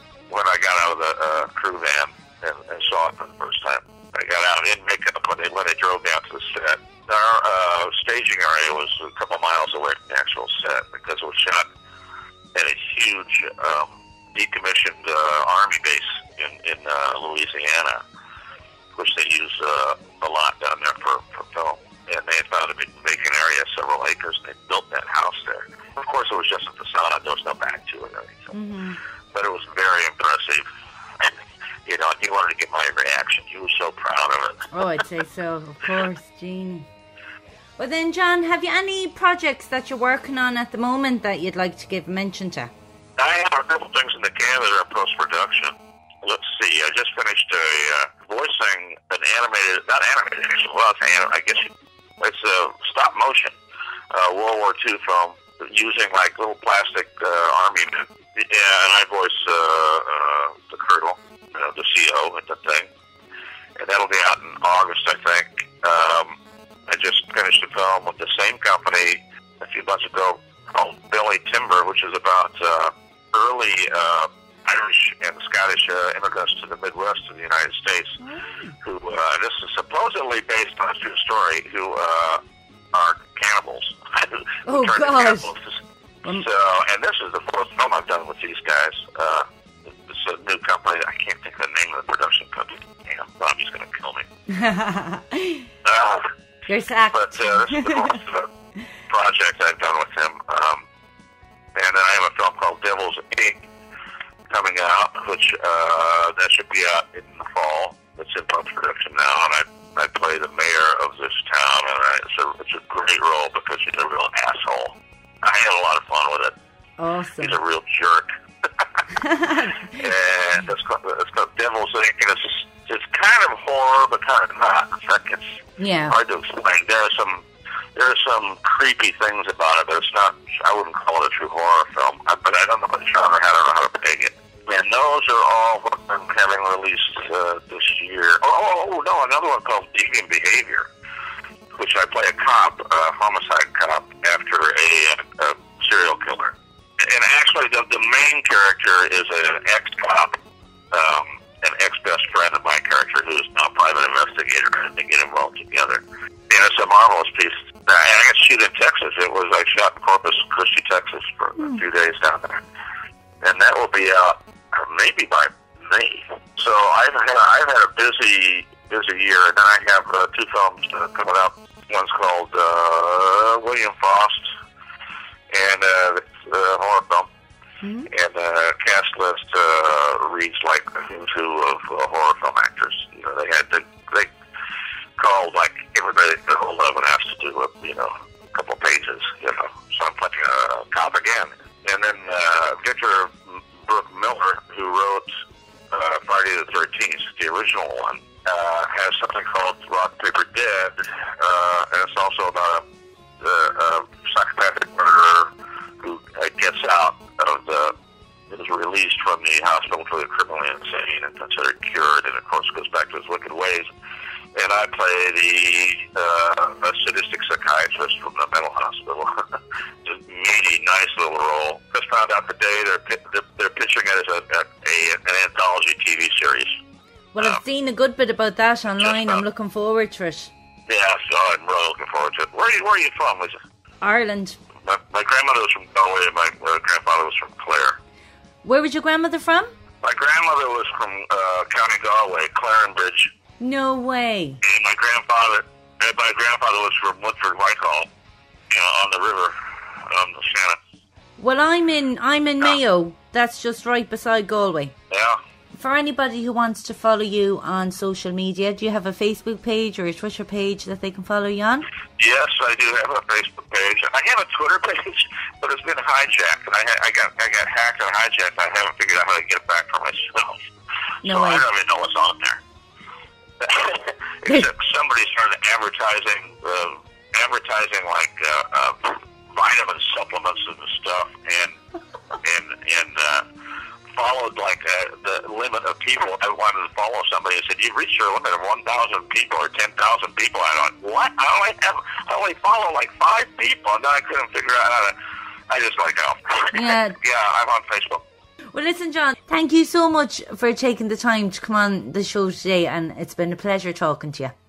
when I got out of the uh, crew van and, and saw it for the first time. I got out in makeup when they when they drove down to the set. Our uh, staging area was a couple miles away from the actual set because it was shot at a huge um, decommissioned uh, army base in in uh, Louisiana, which they use uh, a lot down there for for film. And they had found a big vacant area, several acres, and they built that house there. Of course, it was just a facade; there was no back to it or anything. Mm-hmm. But it was very impressive. And, you know, he wanted to get my reaction. He was so proud of it. Oh, I'd say so, of course, Gene. Well then, John, have you any projects that you're working on at the moment that you'd like to give mention to? I have a couple things in the can that are post production. Let's see. I just finished a uh, voicing an animated, not animated. Well, it's anim- I guess it's a stop motion uh, World War II film using like little plastic uh, army men. Yeah, and I voice uh, uh, the colonel, you know, the CO at the thing, and that'll be out in August, I think. Um, I just finished a film with the same company a few months ago called Billy Timber, which is about uh, early uh, Irish and Scottish uh, immigrants to the Midwest of the United States. Who uh, this is supposedly based on a true story. Who uh, are cannibals? Oh, Who turn to gosh. cannibals. Um, So, and this is the fourth film I've done with these guys. Uh, it's a new company. I can't think of the name of the production company. Damn, Bobby's going to kill me. Uh, You're sacked. but uh, this is the most project I've done with him. Um, and then I have a film called Devil's Ink coming out, which uh, that should be out in the fall. It's in post production now, and I I play the mayor of this town, and I, it's a it's a great role because he's a real asshole. I had a lot of fun with it. awesome. He's a real jerk. and it's called, it's called Devil's Ink, and it's it's kind of horror, but kind of not. It's like it's Yeah. hard to explain. There are some there are some creepy things about it, but it's not. I wouldn't call it a true horror film. I- But I don't know what genre. I don't know how to peg it. And those are all what I'm having released uh, this year. Oh, oh, oh, no, another one called Deviant Behavior, which I play a cop, a homicide cop, after a, a serial killer. And actually, the, the main character is an ex-cop, um, an ex-best friend of my character who is now a private investigator, and they get involved together. And it's a marvelous piece. Uh, And I got to shoot in Texas. It was I shot in Corpus Christi, Texas, for a few days down there, and that will be out uh, maybe by May. So I've had I've had a busy busy year, and then I have uh, two films uh, coming up. One's called uh, William Frost, and uh, it's a horror film. And uh, cast list uh, reads like the who's who of uh, horror film actors. The whole eleven has to do a you know a couple pages. You know, so I'm playing a cop again. And then uh, Victor Brooke Miller, who wrote uh, Friday the Thirteenth, the original one, uh, has something called Rock Paper Dead, uh, and it's also about a, a, a psychopathic murderer who uh, gets out of the is released from the hospital for the criminally insane and considered cured, and of course goes back to his wicked ways. And I play the uh, a sadistic psychiatrist from the mental hospital. Just meaty, nice little role. Just found out today they're they're, they're pitching it as a, a, a an anthology TV series. Well, I've seen a good bit about that online. I'm looking forward to it. Yeah, so I'm really looking forward to it. Where are you, where are you from? Is it? Ireland. My, my grandmother was from Galway, and my uh, grandfather was from Clare. Where was your grandmother from? My grandmother was from uh, County Galway, Clarenbridge, No way. and my grandfather, And my grandfather was from Woodford, Whitehall, you know, on the river, on the Shannon. Well, I'm in I'm in Mayo. That's just right beside Galway. Yeah. For anybody who wants to follow you on social media, do you have a Facebook page or a Twitter page that they can follow you on? Yes, I do have a Facebook page. I have a Twitter page, but it's been hijacked. I, I got I got hacked and hijacked. I haven't figured out how to get it back for myself. No so way. I don't even know what's on there. Except somebody started advertising, uh, advertising like uh, uh, vitamin supplements and stuff, and and and uh, followed like uh, the limit of people. I wanted to follow somebody and said, "You've reached your limit of one thousand people or ten thousand people." I went, "What? I only have I only follow like five people," and then I couldn't figure out how to. I just let go. Yeah. yeah, I'm on Facebook. Well, listen, John, thank you so much for taking the time to come on the show today, and it's been a pleasure talking to you.